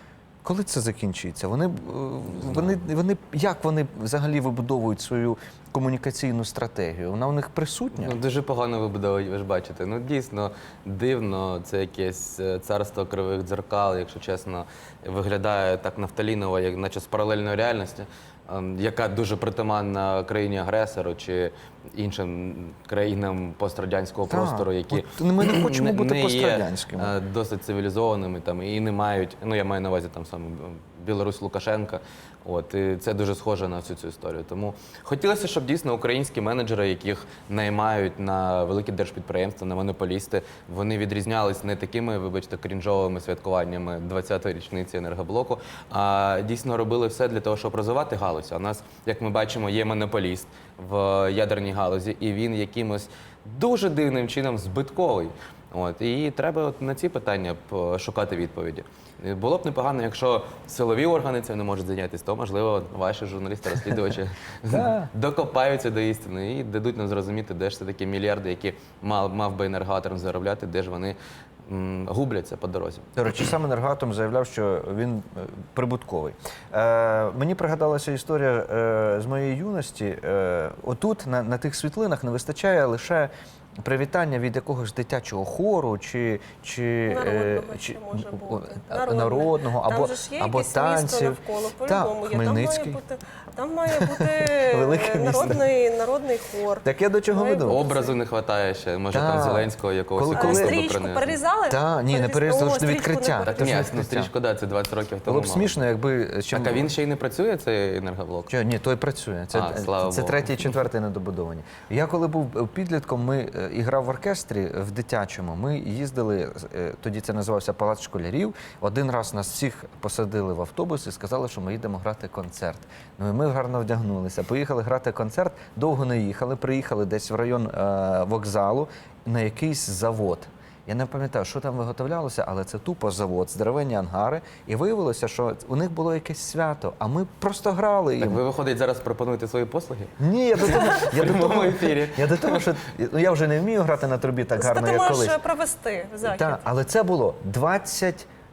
Коли це закінчиться? Вони, е, вони, вони як вони взагалі вибудовують свою комунікаційну стратегію? Вона у них присутня? Ну, дуже погано вибудовують, ви ж бачите. Ну дійсно дивно, це якесь е, царство кривих дзеркал, якщо чесно, виглядає так нафталіново, як наче з паралельної реальності, яка дуже притаманна країні агресору чи іншим країнам пострадянського Так, простору, які от ми не хочемо бути є, пострадянськими. е, досить цивілізованими там і не мають. Ну я маю на увазі там саме Білорусь Лукашенка. От і це дуже схоже на всю цю історію. Тому хотілося, щоб дійсно українські менеджери, яких наймають на великі держпідприємства, на монополісти, вони відрізнялись не такими, вибачте, крінжовими святкуваннями 20-ї річниці енергоблоку, а дійсно робили все для того, щоб розвивати галузь. А у нас, як ми бачимо, є монополіст в ядерній галузі, і він якимось дуже дивним чином збитковий. От і треба от на ці питання шукати відповіді. Було б непогано, якщо силові органи цим не можуть зайнятися, то можливо ваші журналісти-розслідувачі докопаються до істини і дадуть нам зрозуміти, де ж все таки мільярди, які мав, мав би енергоатором заробляти, де ж вони губляться по дорозі. До речі, сам енергоатом заявляв, що він е, прибутковий. Е, мені пригадалася історія е, з моєї юності. Е, отут, на, на тих світлинах, не вистачає лише привітання від якогось дитячого хору чи, чи, Народного чи може бути. а, Народне. народного Там або, же ж є або якесь танців. навколо, по-любому. Хмельницький. Там має бути, там має бути народний, народний хор. Так я до чого веду? Образу не вистачає ще, може там Зеленського якогось Коли- коли- стрічку перерізали? Та, ні, не перерізали, ж до відкриття. Так ні, Це ну стрічку, да, це 20 років тому. Було б смішно, якби чим Так, а він ще й не працює, цей енергоблок? Ні, той працює. Це, А, слава це Богу. третій і четвертий недобудовані. Я коли був е, підлітком, ми е, і грав в оркестрі в дитячому. Ми їздили, е, тоді це називався Палац школярів. Один раз нас всіх посадили в автобус і сказали, що ми їдемо грати концерт. Ну і ми гарно вдягнулися. Поїхали грати концерт, довго не їхали. Приїхали десь в район е, вокзалу на якийсь завод. Я не пам'ятаю, що там виготовлялося, але це тупо завод, здоровенні ангари. І виявилося, що у них було якесь свято, а ми просто грали Так їм. ви виходить зараз пропонуєте свої послуги? Ні, я до того, я до того, ефірі. я до того, що ну, я вже не вмію грати на трубі так гарно, як можеш колись. провести в захід. Так, але це було 20,